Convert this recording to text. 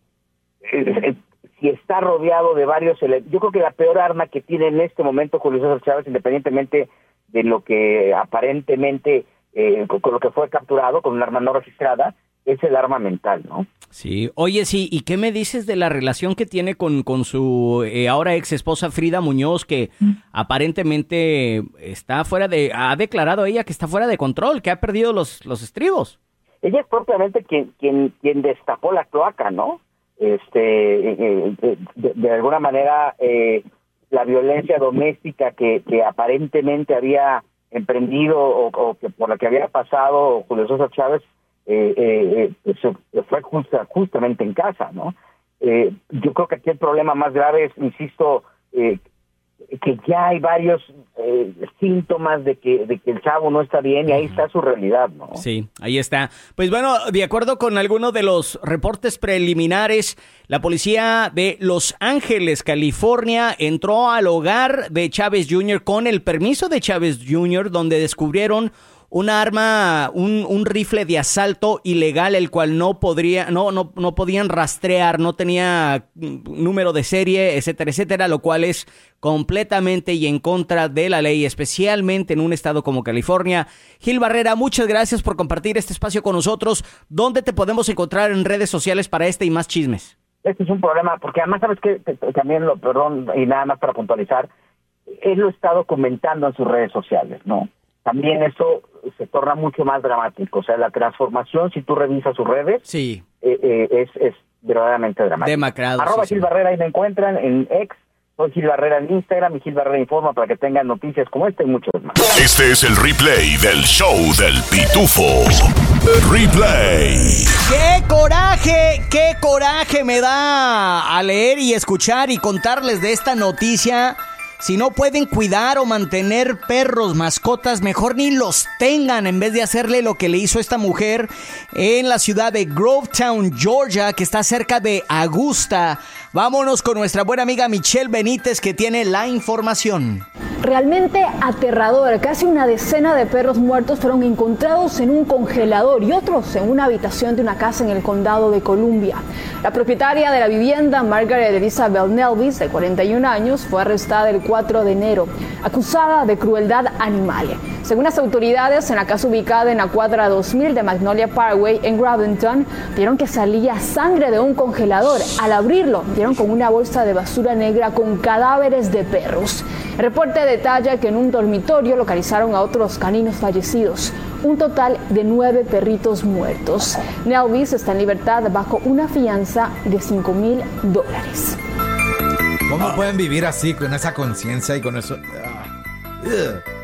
Está rodeado de varios yo creo que la peor arma que tiene en este momento Julio César Chávez, independientemente de lo que aparentemente eh, con, con lo que fue capturado con un arma no registrada, es el arma mental, ¿no? Sí, oye, sí, ¿y qué me dices de la relación que tiene con, con su eh, ahora ex esposa Frida Muñoz, que aparentemente está fuera de, ha declarado ella que está fuera de control, que ha perdido los, los estribos? ella es propiamente quien quien quien destapó la cloaca, ¿no? Este, eh, eh, de, alguna manera eh, la violencia doméstica que, que aparentemente había emprendido o, que por la que había pasado Julio César Chávez eh, eh, eh, se- fue justa- justamente en casa, ¿no? Eh, yo creo que aquí el problema más grave es, insisto, eh, que ya hay varios eh, síntomas de que de que el chavo no está bien y ahí está su realidad, ¿no? Sí, ahí está. Pues bueno, de acuerdo con algunos de los reportes preliminares, la policía de Los Ángeles, California, entró al hogar de Chávez Jr. con el permiso de Chávez Jr., donde descubrieron un arma, un, un rifle de asalto ilegal, el cual no podría, no, no, no podían rastrear, no tenía mm, número de serie, etcétera, etcétera, lo cual es completamente y en contra de la ley, especialmente en un estado como California. Gil Barrera, muchas gracias por compartir este espacio con nosotros. ¿Dónde te podemos encontrar en redes sociales para este y más chismes? Este es un problema, porque además, ¿sabes que También, lo, perdón, y nada más para puntualizar, él lo ha estado comentando en sus redes sociales, ¿no? También eso se torna mucho más dramático. O sea, la transformación, si tú revisas sus redes, Sí. eh, eh, es, es verdaderamente dramático. Demacrado, Arroba sí, Gil sí. Barrera, ahí me encuentran en X, soy Gil Barrera en Instagram y Gil Barrera Informa para que tengan noticias como esta y muchas más. Este es el replay del show del pitufo. Replay. ¡Qué coraje! ¡Qué coraje me da a leer y escuchar y contarles de esta noticia! Si no pueden cuidar o mantener perros, mascotas, mejor ni los tengan en vez de hacerle lo que le hizo esta mujer en la ciudad de Grovetown, Georgia, que está cerca de Augusta. Vámonos con nuestra buena amiga Michelle Benítez que tiene la información. Realmente aterrador. Casi una decena de perros muertos fueron encontrados en un congelador y otros en una habitación de una casa en el condado de Columbia. La propietaria de la vivienda, Margaret Elizabeth Nelvis, de 41 años, fue arrestada el 4 de enero, acusada de crueldad animal. Según las autoridades, en la casa ubicada en la cuadra 2000 de Magnolia Parkway en Graventon, vieron que salía sangre de un congelador. Al abrirlo, vieron con una bolsa de basura negra con cadáveres de perros. El reporte detalla que en un dormitorio localizaron a otros caninos fallecidos, un total de nueve perritos muertos. Nelvis está en libertad bajo una fianza de 5 mil dólares. ¿Cómo pueden vivir así, con esa conciencia y con eso? Ah,